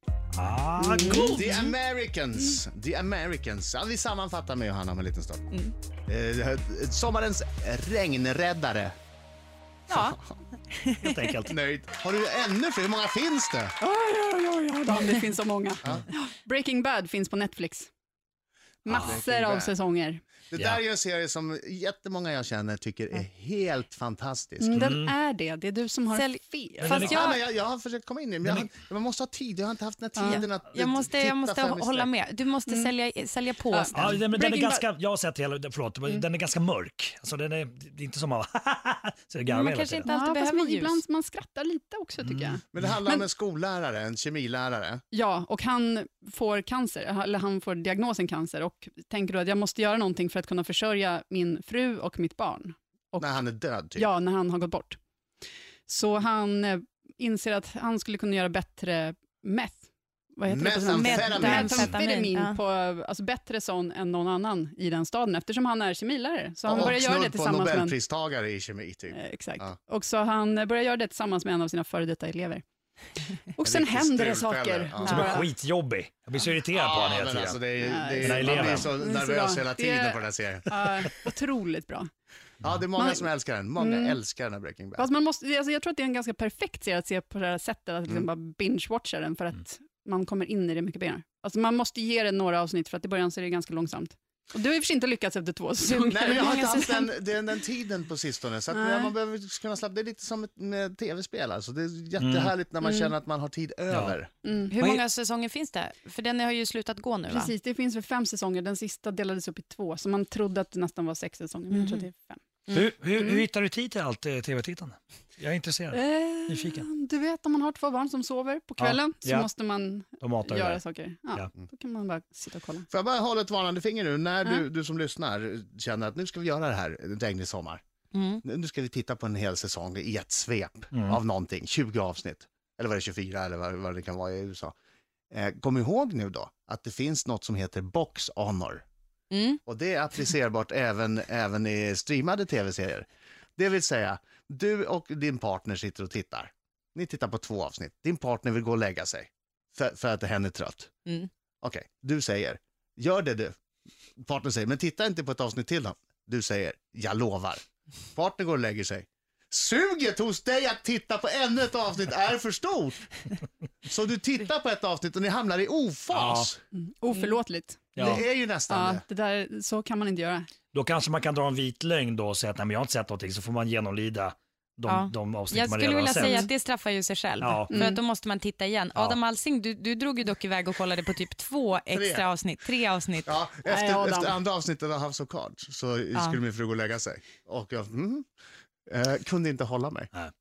Ah, Mm. cool. The Americans. The Americans. Ja, vi sammanfattar med Johanna om en liten stund. Mm. Eh, sommarens regnräddare. Ja, Helt enkelt. Nöjd. Har du ännu fler? Hur många finns det? Oj, oj, oj, oj, Dan, det finns så många. Breaking Bad finns på Netflix. Massor Breaking av Bad. säsonger. Det Ja. där är en serie som jättemånga jag känner tycker är helt fantastisk. Mm. Den är det. Det är du som har Sälj- fel. fast Ja, jag, men jag, jag har försökt komma in i det, men jag, har- man måste ha tid. Jag har inte haft den här tiden att eh, jag måste, titta jag måste fem i hålla sträck. med. Du måste sälja, sälja på Ja. oss Ja, den. den, men den är Breaking ganska, jag har sett hela, förlåt, Mm. den är ganska mörk. Alltså den är, det är inte som att så jag garvar Man hela kanske tiden. inte alltid Ja, fast behöver man, ljus. ibland man skrattar lite också tycker Mm. jag. Men det handlar om Men- en skollärare, en kemilärare. Ja, och han får cancer, eller han får diagnosen cancer och tänker då att jag måste göra någonting för att kunna försörja min fru och mitt barn. Och- När han är död, typ. Ja, när han har gått bort. Så han eh, inser att han skulle kunna göra bättre meth. Vad heter det på svenska? Metamfetamin. Metamfetamin Ja. på, alltså bättre sån än någon annan i den staden eftersom han är kemilärare. Så han och börjar göra det snudd på tillsammans med en, Nobelpristagare i kemi, typ. eh, Exakt. Ja. Och så han eh, börjar göra det tillsammans med en av sina före detta elever. En Och sen riktig händer det strulpelle. saker. Ja. Och så Som bara- är skitjobbig. Jag blir så irriterad på honom hela men tiden. alltså, det är, det är, Den här man blir eleven. så Den är så nervös bra. hela Det tiden är- på den här serien. Ja, otroligt bra. Ja, det är många Man- som älskar den. Många Mm. älskar den här Breaking Bad. Fast man måste, alltså jag tror att det är en ganska perfekt serie att se på det här sättet, att liksom bara binge-watcha den för att man kommer in i det mycket mer. Alltså man måste ge den några avsnitt för att i början så är det ganska långsamt. Och du har i och för sig inte lyckats efter två säsonger. Nej, men jag har inte Många haft den, den, den tiden på sistone. Så att Nej. man behöver kunna slappna. Det är lite som ett med tv-spel. Alltså. Det Mm. är jättehärligt när man känner att man har tid över. Mm. Hur Vad är- många säsonger finns det? För den har ju slutat gå nu va? Precis, det finns väl fem säsonger, den sista delades upp i två, så man trodde att det nästan var sex säsonger, men jag tror att det är fem. Hur, hur, Mm. hur hittar du tid till allt eh, tv-tittande? Jag är intresserad. Nyfiken. Eh, du vet om man har två barn som sover på Ja, kvällen så ja. måste man De matar ju göra där. saker. Ja, Ja. Då kan man bara sitta och kolla. Får jag bara hålla ett varnande finger nu när du, du som lyssnar känner att nu ska vi göra det här en regnig sommar. Mm. Nu nu ska vi titta på en hel säsong i ett svep av någonting, 20 avsnitt. Eller var det 24 eller vad, vad det kan vara i USA. Eh, kom ihåg nu då att det finns något som heter Box Honor. Mm. Och det är applicerbart även, även i streamade tv-serier. Det vill säga, du och din partner sitter och tittar. Ni tittar på två avsnitt. Din partner vill gå och lägga sig för, för att hen är trött. Mm. Okej, du säger, gör det du. Partnern säger, men titta inte på ett avsnitt till då. Du säger, jag lovar. Partnern går och lägger sig. Suget hos dig att titta på ännu ett avsnitt är för stort. Så du tittar på ett avsnitt och ni hamnar i ofas. Mm. Oförlåtligt. Ja. Det är ju nästan Ja, det. det där, så kan man inte göra. Då kanske man kan dra en vit lögn då och säga att nej, men jag har inte sett någonting, så får man genomlida de, Ja. de avsnitt man Jag skulle redan har vilja sett. säga att det straffar ju sig själv. Ja. För att då måste man titta igen. Ja. Adam Alsing, du, du drog ju dock iväg och kollade på typ två extra avsnitt, tre avsnitt. Ja, Nej, efter, Adam. efter andra avsnittet av House of Cards så skulle min fru gå och lägga sig. Och jag mm, eh, kunde inte hålla mig. Så